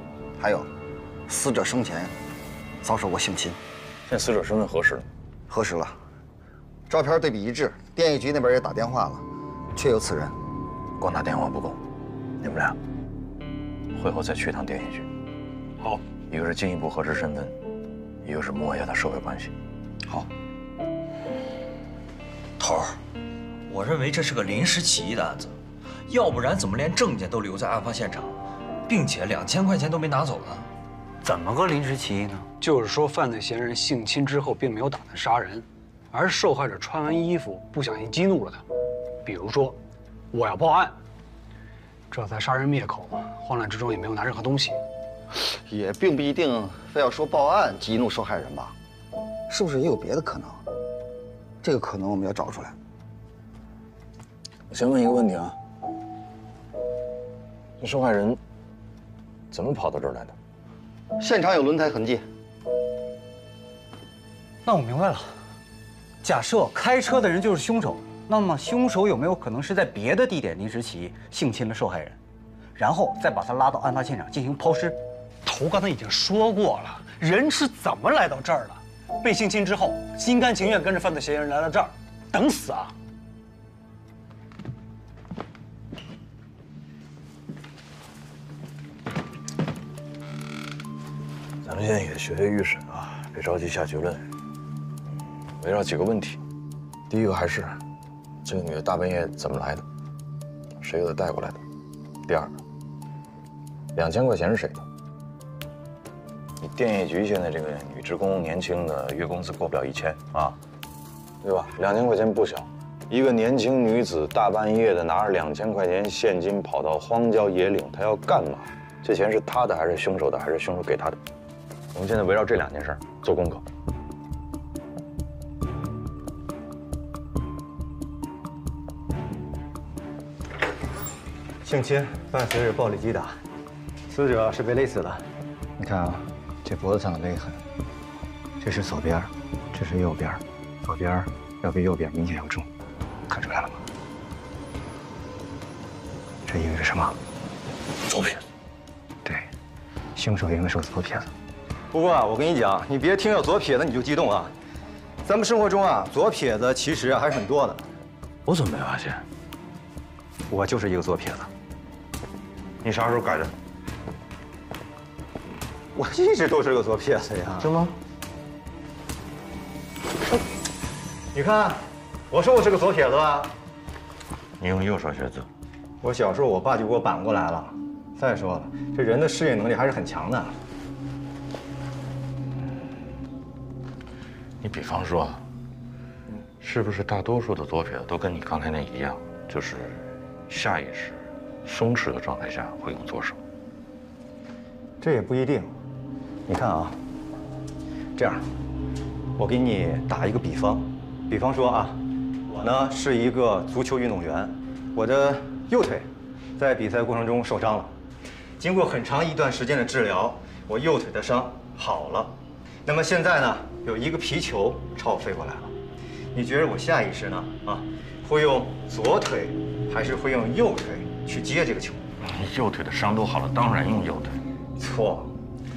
还有，死者生前遭受过性侵。现死者身份核实了，核实了，照片对比一致，电业局那边也打电话了，确有此人。光打电话不够，你们俩会后再去一趟电业局。好，一个是进一步核实身份，一个是摸一下他社会关系。好，头儿，我认为这是个临时起意的案子，要不然怎么连证件都留在案发现场，并且两千块钱都没拿走呢？怎么个临时起意呢？就是说，犯罪嫌疑人性侵之后并没有打算杀人，而是受害者穿完衣服不小心激怒了他。比如说，我要报案，这才杀人灭口，慌乱之中也没有拿任何东西。也并不一定非要说报案激怒受害人吧，是不是也有别的可能？这个可能我们要找出来。我先问一个问题啊，这受害人怎么跑到这儿来的？现场有轮胎痕迹。那我明白了，假设开车的人就是凶手，那么凶手有没有可能是在别的地点临时起意性侵了受害人，然后再把他拉到案发现场进行抛尸？头刚才已经说过了，人是怎么来到这儿的？被性侵之后，心甘情愿跟着犯罪嫌疑人来到这儿，等死啊！咱们现在也学学预审啊，别着急下结论。围绕几个问题，第一个还是这个女的大半夜怎么来的，谁给她带过来的？第二，两千块钱是谁的？你电业局现在这个女职工年轻的，月工资过不了一千啊，对吧？两千块钱不小，一个年轻女子大半夜的拿着两千块钱现金跑到荒郊野岭，她要干嘛？这钱是她的还是凶手的？还是凶手给她的？我们现在围绕这两件事做功课。性侵伴随着暴力击打，死者是被勒死的。你看啊，这脖子上的勒痕，这是左边，这是右边，左边要比右边明显要重，看出来了吗？这意味着什么？左撇子。对，凶手应该是个左撇子。不过啊，我跟你讲，你别听到左撇子你就激动啊。咱们生活中啊，左撇子其实还是很多的。我怎么没发现？我就是一个左撇子。你啥时候改的？我一直都是个左撇子呀。是吗？你看，我说我是个左撇子吧？你用右手写字。我小时候我爸就给我扳过来了。再说了，这人的适应能力还是很强的。你比方说，是不是大多数的左撇子都跟你刚才那一样，就是下意识、松弛的状态下会用左手？这也不一定。你看啊，这样，我给你打一个比方，比方说啊，我呢是一个足球运动员，我的右腿在比赛过程中受伤了，经过很长一段时间的治疗，我右腿的伤好了。那么现在呢，有一个皮球朝我飞过来了，你觉得我下意识呢？啊，会用左腿还是会用右腿去接这个球？右腿的伤都好了，当然用右腿。错，